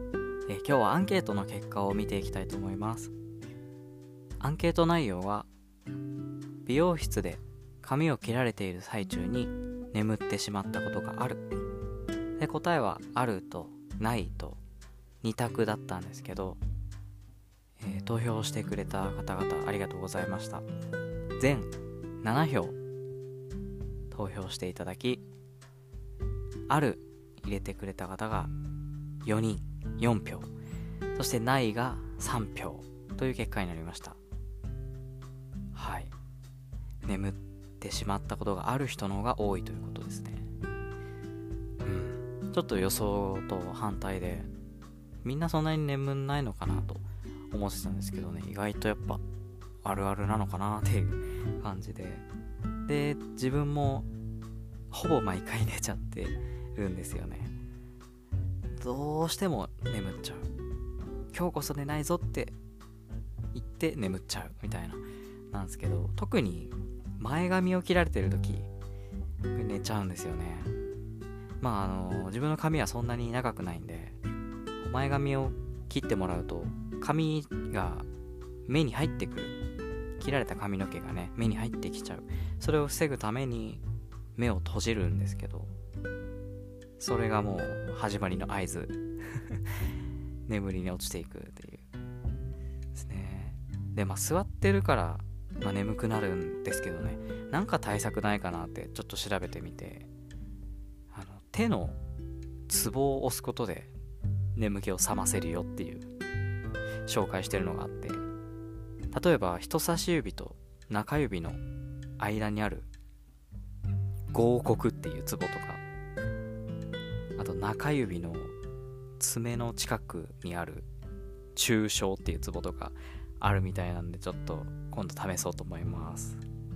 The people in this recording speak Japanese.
え今日はアンケートの結果を見ていきたいと思います。アンケート内容は、美容室で髪を切られている最中に眠ってしまったことがある。で答えはあるとないと2択だったんですけど、えー投票してくれた方々ありがとうございました。全7票投票していただき、ある入れてくれた方が4人4票。そしてないが3票。という結果になりました。はい。眠ってしまったことがある人の方が多いということですね。うん。ちょっと予想と反対でみんなそんなに眠んないのかなと思ってたんですけどね。意外とやっぱあるあるなのかなっていう感じで。で自分もほぼ毎回寝ちゃってるんですよね。どうしても眠っちゃう。今日こそ寝ないぞって言って眠っちゃうみたいな。なんですけど特に前髪を切られてる時寝ちゃうんですよね。まああの自分の髪はそんなに長くないんで前髪を切ってもらうと髪が目に入ってくる。切られた髪の毛がね目に入ってきちゃう。それを防ぐために目を閉じるんですけどそれがもう始まりの合図。眠りに落ちていくっていうですね。でまあ座ってるから、まあ、眠くなるんですけどね。なんか対策ないかなってちょっと調べてみて。あの手のツボを押すことで眠気を覚ませるよっていう紹介してるのがあって。例えば人差し指と中指の間にある合谷っていうツボとかあと中指の爪の近くにある中小っていうツボとかあるみたいなんでちょっと今度試そうと思います。